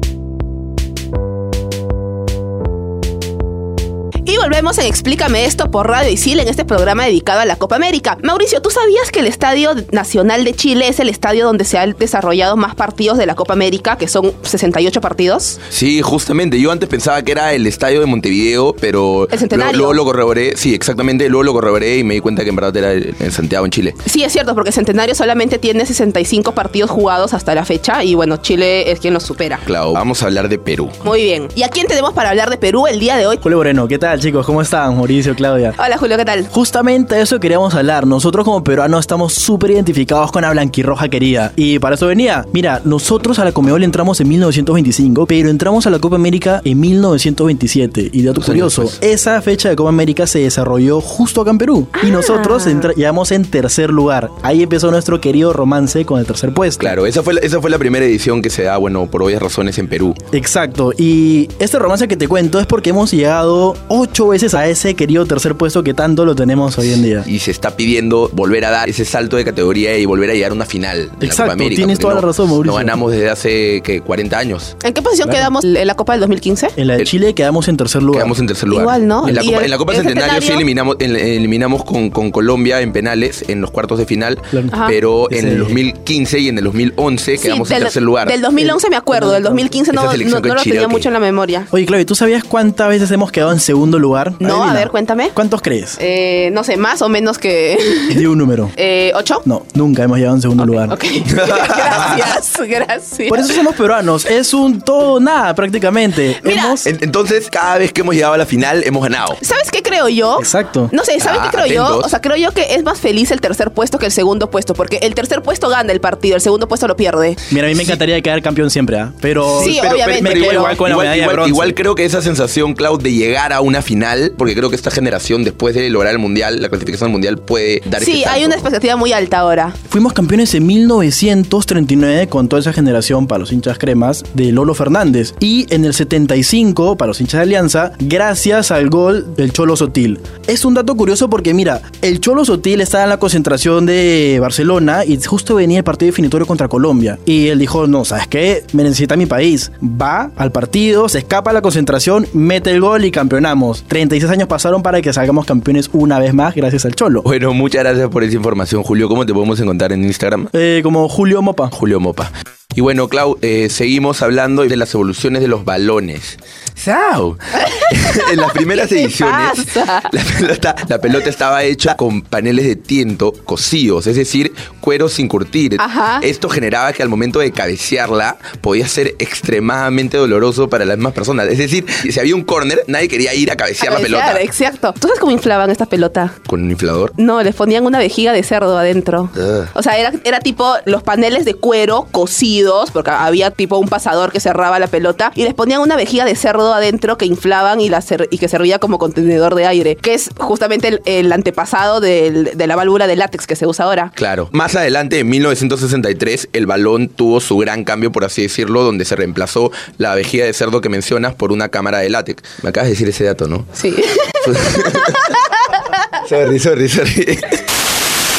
Y volvemos en Explícame esto por Radio Isil en este programa dedicado a la Copa América. Mauricio, ¿tú sabías que el Estadio Nacional de Chile es el estadio donde se han desarrollado más partidos de la Copa América, que son 68 partidos? Sí, justamente. Yo antes pensaba que era el estadio de Montevideo, pero El Centenario. luego lo corroboré. Sí, exactamente. Luego lo corroboré y me di cuenta que en verdad era el- en Santiago, en Chile. Sí, es cierto, porque Centenario solamente tiene 65 partidos jugados hasta la fecha y bueno, Chile es quien los supera. Clau, vamos a hablar de Perú. Muy bien. ¿Y a quién tenemos para hablar de Perú el día de hoy? Julio Moreno, ¿qué tal chicos? ¿Cómo están? Mauricio, Claudia. Hola Julio, ¿qué tal? Justamente de eso queríamos hablar. Nosotros como peruanos estamos súper identificados con la blanquirroja querida. Y para eso venía. Mira, nosotros a la Comebol entramos en 1925, pero entramos a la Copa América en 1927. Y dato Dos años curioso, después. esa fecha de Copa América se desarrolló justo acá en Perú. Y nosotros entra- llegamos en tercer lugar. Ahí empezó nuestro querido romance con el tercer puesto. Claro, esa fue, la- esa fue la primera edición que se da, bueno, por obvias razones en Perú. Exacto, y este romance que te cuento es porque hemos llegado ocho veces a ese querido tercer puesto que tanto lo tenemos hoy en día. Y se está pidiendo volver a dar ese salto de categoría y volver a llegar a una final. de la Copa Exacto, América, tienes porque toda la no- razón, Mauricio. No ganamos desde hace, ¿qué? 40 años. ¿En qué posición quedamos en la Copa del 2015? En la de Chile quedamos en tercer lugar. Quedamos en tercer lugar. Igual, ¿no? En la Y Copa, el- en la Copa el Centenario, sí Centenario- eliminamos, en- eliminamos con, con Colombia en penales en los cuartos de final, Claro. Ajá. pero en Ese- el 2015 y en el 2011 quedamos Sí, en del- tercer lugar. Del 2011 me acuerdo, del 2015 no, Esa selección no- no con lo tenía Chiroque. mucho en la memoria. Oye, Claudia, ¿tú sabías cuántas veces hemos quedado en segundo lugar? No, a ver, cuéntame. ¿Cuántos crees? Eh, no sé, más o menos que Di un número. eh, ocho. No, nunca hemos llegado en segundo lugar. Ok, gracias, gracias. Por eso somos peruanos, es un todo o nada prácticamente. Mira, Hemos- En- entonces, cada vez que hemos llegado a la final, hemos ganado. ¿Sabes qué creo yo? Exacto. No sé, ¿sabes Ah, qué creo yo? atentos. O sea, creo yo que es más feliz el tercer puesto que el segundo puesto, porque el tercer puesto gana el partido, el segundo puesto lo pierde. Mira, a mí me encantaría quedar campeón siempre, ¿ah? Pero Sí, obviamente, me quedo pero- igual con la igual- medalla de igual- bronce. igual creo que esa sensación, Cloud, de llegar a una final, porque creo que esta generación, después de lograr el mundial, la clasificación al mundial, puede dar ese Sí, hay salto. una expectativa muy alta ahora. Fuimos campeones en 1939 con toda esa generación para los hinchas cremas de Lolo Fernández y en el 75 para los hinchas de Alianza gracias al gol del Cholo Sotil. Es un dato curioso porque mira, el Cholo Sotil estaba en la concentración de Barcelona y justo venía el partido definitorio contra Colombia y él dijo, no, ¿sabes qué? Me necesita mi país. Va al partido, se escapa a la concentración, mete el gol y campeonamos. 36 años pasaron para que salgamos campeones una vez más gracias al Cholo. Bueno, muchas gracias por esa información, Julio. ¿Cómo te podemos encontrar en Instagram? Eh, como Julio Mopa. Julio Mopa. Y bueno, Clau, eh, seguimos hablando de las evoluciones de los balones. ¡Sao! en las primeras ediciones, pasa? la pelota, la pelota estaba hecha con paneles de tiento cosidos, es decir, cuero sin curtir. Ajá. Esto generaba que al momento de cabecearla podía ser extremadamente doloroso para las mismas personas. Es decir, si había un córner, nadie quería ir a cabecear la pelota. Exacto. ¿Tú sabes cómo inflaban esta pelota? Con un inflador. No, les ponían una vejiga de cerdo adentro. Ugh. O sea, era, era tipo los paneles de cuero cosidos, porque había tipo un pasador que cerraba la pelota, y les ponían una vejiga de cerdo adentro que inflaban y, la cer- y que servía como contenedor de aire, que es justamente el, el antepasado del- de la válvula de látex que se usa ahora. Claro. Más adelante, en 1963, el balón tuvo su gran cambio, por así decirlo, donde se reemplazó la vejiga de cerdo que mencionas por una cámara de látex. Me acabas de decir ese dato, ¿no? Sí. sorry, sorry, sorry.